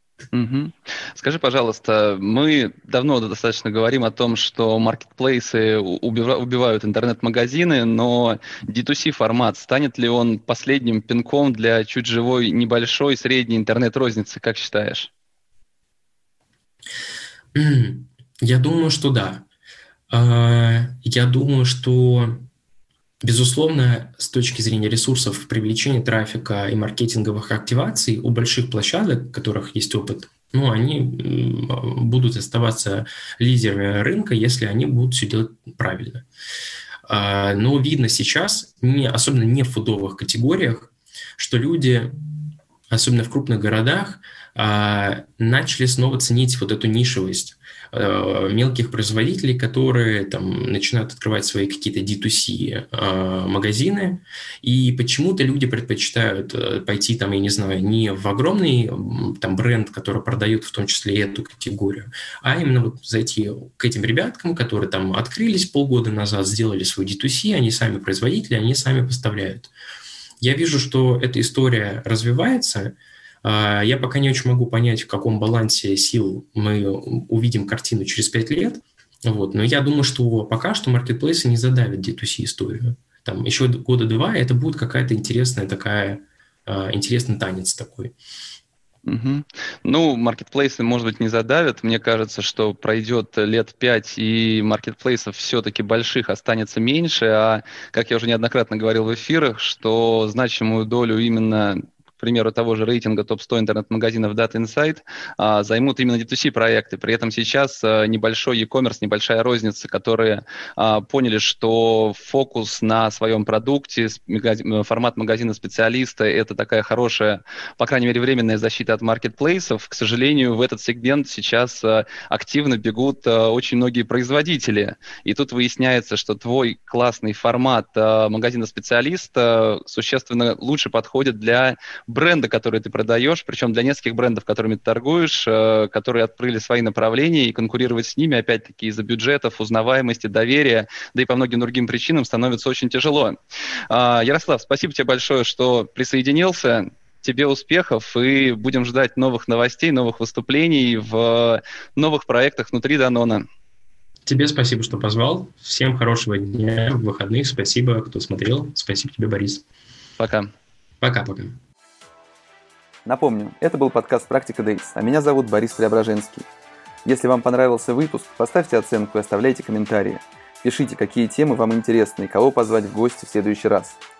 Угу. Скажи, пожалуйста, мы давно достаточно говорим о том, что маркетплейсы убивают интернет-магазины, но D2C формат, станет ли он последним пинком для чуть живой небольшой средней интернет-розницы, как считаешь? Я думаю, что да. А, я думаю, что, безусловно, с точки зрения ресурсов привлечения трафика и маркетинговых активаций у больших площадок, у которых есть опыт, ну, они будут оставаться лидерами рынка, если они будут все делать правильно. А, но видно сейчас, не, особенно не в фудовых категориях, что люди, особенно в крупных городах, начали снова ценить вот эту нишевость э, мелких производителей, которые там начинают открывать свои какие-то D2C э, магазины, и почему-то люди предпочитают э, пойти там, я не знаю, не в огромный там бренд, который продает в том числе эту категорию, а именно вот зайти к этим ребяткам, которые там открылись полгода назад, сделали свой D2C, они сами производители, они сами поставляют. Я вижу, что эта история развивается, а, я пока не очень могу понять, в каком балансе сил мы увидим картину через пять лет, вот. но я думаю, что пока что маркетплейсы не задавят D2C историю. Там еще года два это будет какая-то интересная такая, а, интересный танец такой. Угу. Ну, маркетплейсы, может быть, не задавят. Мне кажется, что пройдет лет пять, и маркетплейсов все-таки больших останется меньше. А, как я уже неоднократно говорил в эфирах, что значимую долю именно к примеру, того же рейтинга топ-100 интернет-магазинов Data Insight, а, займут именно D2C проекты. При этом сейчас а, небольшой e-commerce, небольшая розница, которые а, поняли, что фокус на своем продукте, формат магазина специалиста – это такая хорошая, по крайней мере, временная защита от маркетплейсов. К сожалению, в этот сегмент сейчас активно бегут очень многие производители. И тут выясняется, что твой классный формат магазина специалиста существенно лучше подходит для бренда, которые ты продаешь, причем для нескольких брендов, которыми ты торгуешь, э, которые открыли свои направления, и конкурировать с ними, опять-таки, из-за бюджетов, узнаваемости, доверия, да и по многим другим причинам становится очень тяжело. А, Ярослав, спасибо тебе большое, что присоединился тебе успехов и будем ждать новых новостей, новых выступлений в новых проектах внутри Данона. Тебе спасибо, что позвал. Всем хорошего дня, выходных. Спасибо, кто смотрел. Спасибо тебе, Борис. Пока. Пока-пока. Напомню, это был подкаст «Практика Days», а меня зовут Борис Преображенский. Если вам понравился выпуск, поставьте оценку и оставляйте комментарии. Пишите, какие темы вам интересны и кого позвать в гости в следующий раз.